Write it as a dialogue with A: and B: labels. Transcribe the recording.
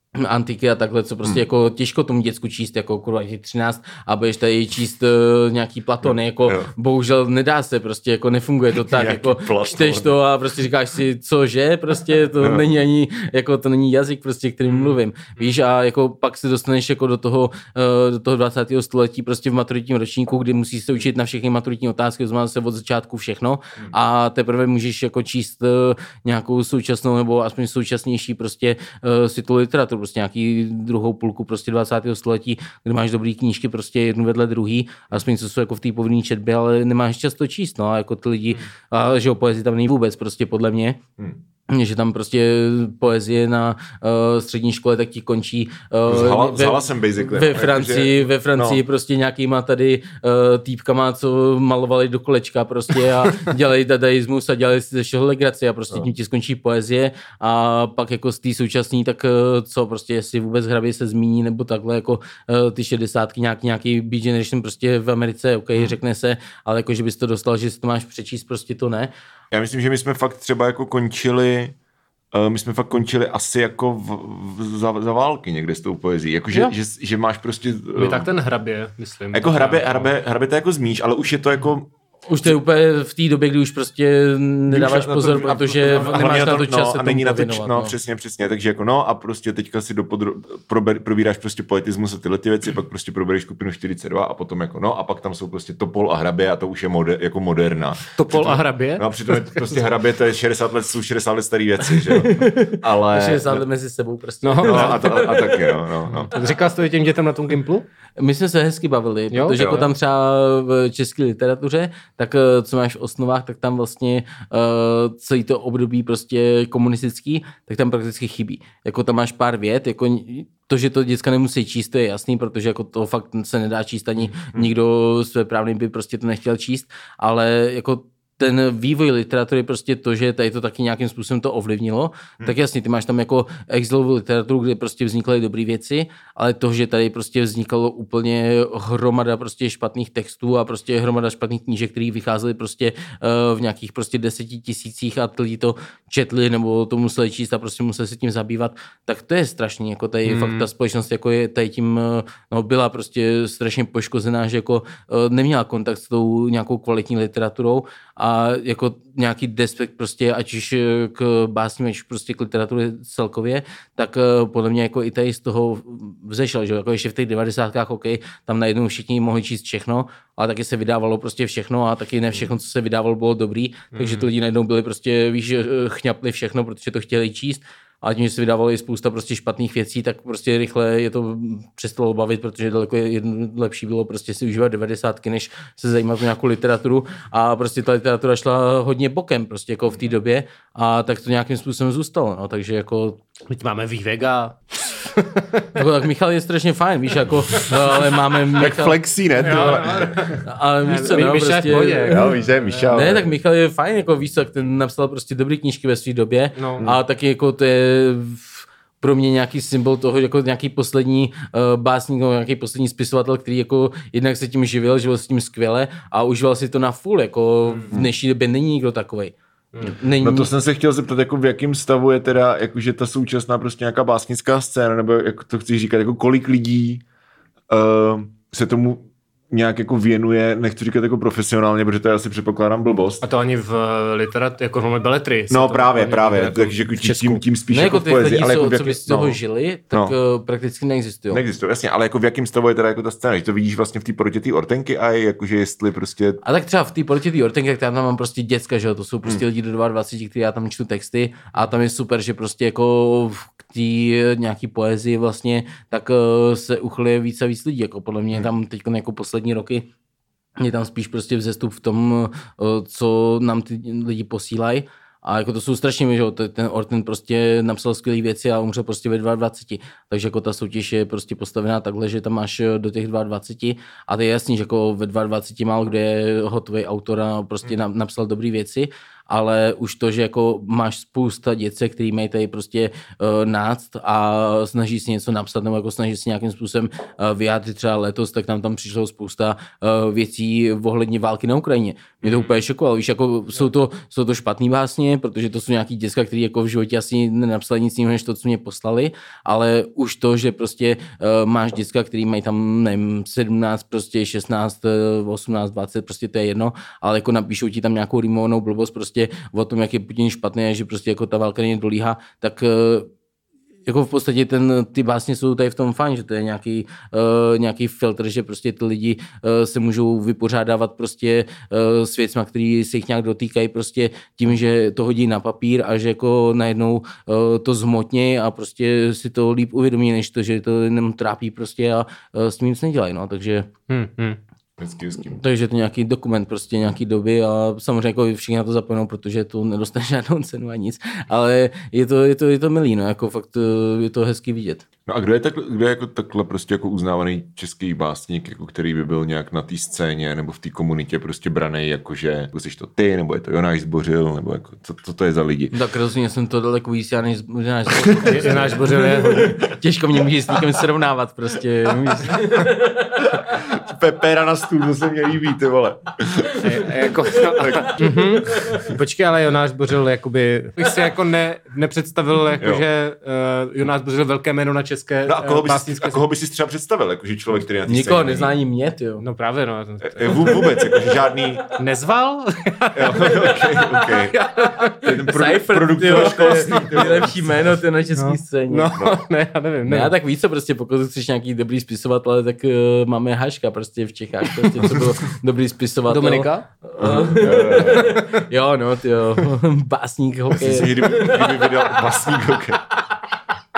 A: antiky a takhle, co prostě hmm. jako těžko tomu děcku číst, jako kurva těch 13 a budeš tady číst uh, nějaký Platony, jako jo. bohužel nedá se, prostě jako nefunguje to tak, jako Platon. čteš to a prostě říkáš si, cože, prostě to jo. není ani, jako to není jazyk prostě, kterým hmm. mluvím, víš, a jako pak se dostaneš jako do toho, uh, do toho 20. století prostě v maturitním ročníku, kdy musíš se učit na všechny maturitní otázky, to se od začátku všechno hmm. a teprve můžeš jako číst uh, nějakou současnou nebo aspoň současnější prostě uh, si tu literaturu prostě nějaký druhou půlku prostě 20. století, kde máš dobrý knížky prostě jednu vedle druhý, aspoň co jsou jako v té povinné četbě, ale nemáš čas to číst, no a jako ty lidi, a že o poezii tam není vůbec prostě podle mě. Hmm že tam prostě poezie na uh, střední škole tak ti končí
B: uh, zhala, ve, zhala jsem basically,
A: ve Francii, ve Francii no. prostě nějakýma tady uh, týpkama, co malovali do kolečka prostě a dělají dadaismus a dělali si ze všeho legraci a prostě no. tím ti skončí poezie a pak jako z té současný, tak uh, co prostě jestli vůbec hrabě se zmíní nebo takhle jako uh, ty šedesátky nějaký, nějaký Beat Generation prostě v Americe, ok, hmm. řekne se, ale jako že bys to dostal, že si to máš přečíst, prostě to ne
B: já myslím, že my jsme fakt třeba jako končili Uh, my jsme fakt končili asi jako v, v, za, za války někde s tou poezí. Jako, že, že, že, máš prostě...
C: Uh, my tak ten hrabě, myslím.
B: Jako hrabě, hrabě, hrabě to jako zmíš, ale už je to jako
A: už to je úplně v té době, kdy už prostě nedáváš už pozor, to, protože a, nemáš na to čas no,
B: se a není na to, no, no, přesně, přesně, takže jako no a prostě teďka si dopodro, prober, probíráš prostě poetismus a tyhle ty věci, pak prostě probereš skupinu 42 a potom jako no a pak tam jsou prostě Topol a Hrabě a to už je moder, jako moderna.
C: Topol přitom, a Hrabě?
B: No přitom je prostě Hrabě to je 60 let, jsou 60 let staré věci, že jo.
A: Ale... 60 let mezi sebou prostě.
B: No, no a, to, a, a taky, jo, no, no.
C: Říkal jsi to těm dětem na tom Gimplu?
A: My jsme se hezky bavili, jo? protože jo, jako tam třeba v české literatuře, tak eh, co máš v osnovách, tak tam vlastně uh, celý to období prostě komunistický, tak tam prakticky chybí. Jako tam máš pár vět, jako to, že to děcka nemusí číst, to je jasný, protože jako to fakt se nedá číst ani hmm. nikdo své právný by prostě to nechtěl číst, ale jako ten vývoj literatury, prostě to, že tady to taky nějakým způsobem to ovlivnilo, hmm. tak jasně, ty máš tam jako exilovou literaturu, kde prostě vznikaly dobré věci, ale to, že tady prostě vznikalo úplně hromada prostě špatných textů a prostě hromada špatných knížek, které vycházely prostě uh, v nějakých prostě deseti tisících a lidi to četli nebo to museli číst a prostě museli se tím zabývat, tak to je strašný, jako tady hmm. fakt ta společnost jako je tady tím, eh, no byla prostě strašně poškozená, že jako uh, neměla kontakt s tou nějakou kvalitní literaturou a jako nějaký despekt prostě, ať už k básním, ať už prostě k literatuře celkově, tak eh, podle mě jako i tady z toho vzešel, že jako ještě v těch 90. OK, tam najednou všichni mohli číst všechno, ale taky se vydávalo prostě všechno a taky ne všechno, co se vydávalo, bylo dobrý, takže to lidi najednou byli prostě, víš, chňapli všechno, protože to chtěli číst a tím, že se vydávalo i spousta prostě špatných věcí, tak prostě rychle je to přestalo bavit, protože daleko jedno, lepší bylo prostě si užívat 90, než se zajímat o nějakou literaturu a prostě ta literatura šla hodně bokem prostě jako v té době a tak to nějakým způsobem zůstalo, no, takže jako...
C: Teď máme Vývega.
A: Jako, tak Michal je strašně fajn, víš, jako, no, ale máme Michal...
B: Tak flexí, ne?
A: Jo, ale víš co, no, prostě...
B: Jo, víš, že Michal.
A: Ne, tak Michal je fajn, jako víš co, ten napsal prostě dobré knížky ve své době no. a taky jako to je pro mě nějaký symbol toho, jako nějaký poslední uh, básník nebo nějaký poslední spisovatel, který jako jednak se tím živil, živil s tím skvěle a užíval si to na full, jako v dnešní době není nikdo takový.
B: Není... No to jsem se chtěl zeptat, jako v jakém stavu je teda, jakože ta současná prostě nějaká básnická scéna, nebo jak to chci říkat, jako kolik lidí uh, se tomu nějak jako věnuje, nechci říkat jako profesionálně, protože to je asi předpokládám blbost.
C: A to ani v literat, jako v beletry.
B: No právě, právě, jako takže jako tím, tím spíš
A: ne,
B: jako,
A: jako
B: v poezii.
A: ale
B: jako
A: co,
B: v
A: co by z toho no. žili, tak no. uh, prakticky neexistují.
B: Neexistují, jasně, ale jako v jakém stavu je teda jako ta scéna, že to vidíš vlastně v té porotě ortenky a jakože jestli prostě...
A: A tak třeba v té porotě ortenky, tak tam mám prostě děcka, že jo, to jsou prostě hmm. lidi do 22, kteří já tam čtu texty a tam je super, že prostě jako k té nějaký poezii vlastně, tak se uchluje víc a víc lidí, jako podle mě hmm. tam teď jako poslední roky je tam spíš prostě vzestup v tom, eh, co nám ty lidi posílají. A jako to jsou strašně, že ten Orton prostě napsal skvělé věci a umřel prostě ve 22. Takže jako ta soutěž je prostě postavená takhle, že tam máš eh, do těch 22 a to je jasný, že jako ve 22 málo kde je hotový autor a prostě hmm. napsal dobré věci ale už to, že jako máš spousta dětce, který mají tady prostě uh, náct a snaží si něco napsat nebo jako snaží si nějakým způsobem uh, vyjádřit třeba letos, tak nám tam přišlo spousta uh, věcí ohledně války na Ukrajině. Mě to mm. úplně šokovalo, víš, jako jsou to, jsou to špatný básně, protože to jsou nějaký děcka, který jako v životě asi nenapsali nic jiného, než to, co mě poslali, ale už to, že prostě uh, máš děcka, který mají tam, nevím, 17, prostě 16, 18, 20, prostě to je jedno, ale jako napíšou ti tam nějakou rimovanou blbost, prostě prostě o tom, jak je Putin špatný a že prostě jako ta válka není dolíhá, tak eh, jako v podstatě ten, ty básně jsou tady v tom fajn, že to je nějaký, uh, nějaký filtr, že prostě ty lidi uh, se můžou vypořádávat prostě uh, s věcmi, který se jich nějak dotýkají prostě tím, že to hodí na papír a že jako najednou uh, to zmotně a prostě si to líp uvědomí, než to, že to jenom trápí prostě a uh, s tím nic nedělají, no, takže
C: hmm, hmm.
B: Hezky, hezky.
A: Takže to nějaký dokument prostě nějaký doby a samozřejmě jako všichni na to zapomenou, protože to nedostane žádnou cenu a nic, ale je to, je to, je to milý, no, jako fakt eh, je to hezky vidět.
B: No a kdo je, takhle, kdo je jako takhle prostě jako uznávaný český básník, jako který by byl nějak na té scéně nebo v té komunitě prostě braný, jakože jako jsi to ty, nebo je to Jonáš Zbořil, nebo jako, co, co to je za lidi?
A: Tak rozhodně jsem to daleko víc, já než Jonáš Zbořil.
C: Jonáš Zbořil je
A: Těžko mě může s někým srovnávat prostě.
B: Pepera na stůl, to se mě líbí, ty vole.
C: jako, mm-hmm. Počkej, ale Jonáš Bořil, jakoby, bych si jako ne, nepředstavil, jako, že uh, Jonáš Bořil velké jméno na české
B: No a koho, bys, a koho bys si třeba představil, jakože člověk, který na té
A: Nikoho nezná ani mě, ty jo.
C: No právě, no.
B: E, vůbec, jakože žádný...
C: Nezval?
B: jo, okay, okay.
A: Ten pro, Cypher, produkt školství. Nejlepší jméno ty na české
C: no.
A: scéně.
C: No, no, ne, já nevím.
A: Ne, já tak víc, prostě pokud chceš nějaký dobrý spisovatel, tak uh, máme Haška prostě v Čechách, prostě, co byl dobrý spisovatel.
C: Dominika?
A: Uh, jo, no, ty jo. Básník hokej.
B: Jsi někdy, kdyby vydal básník hokej.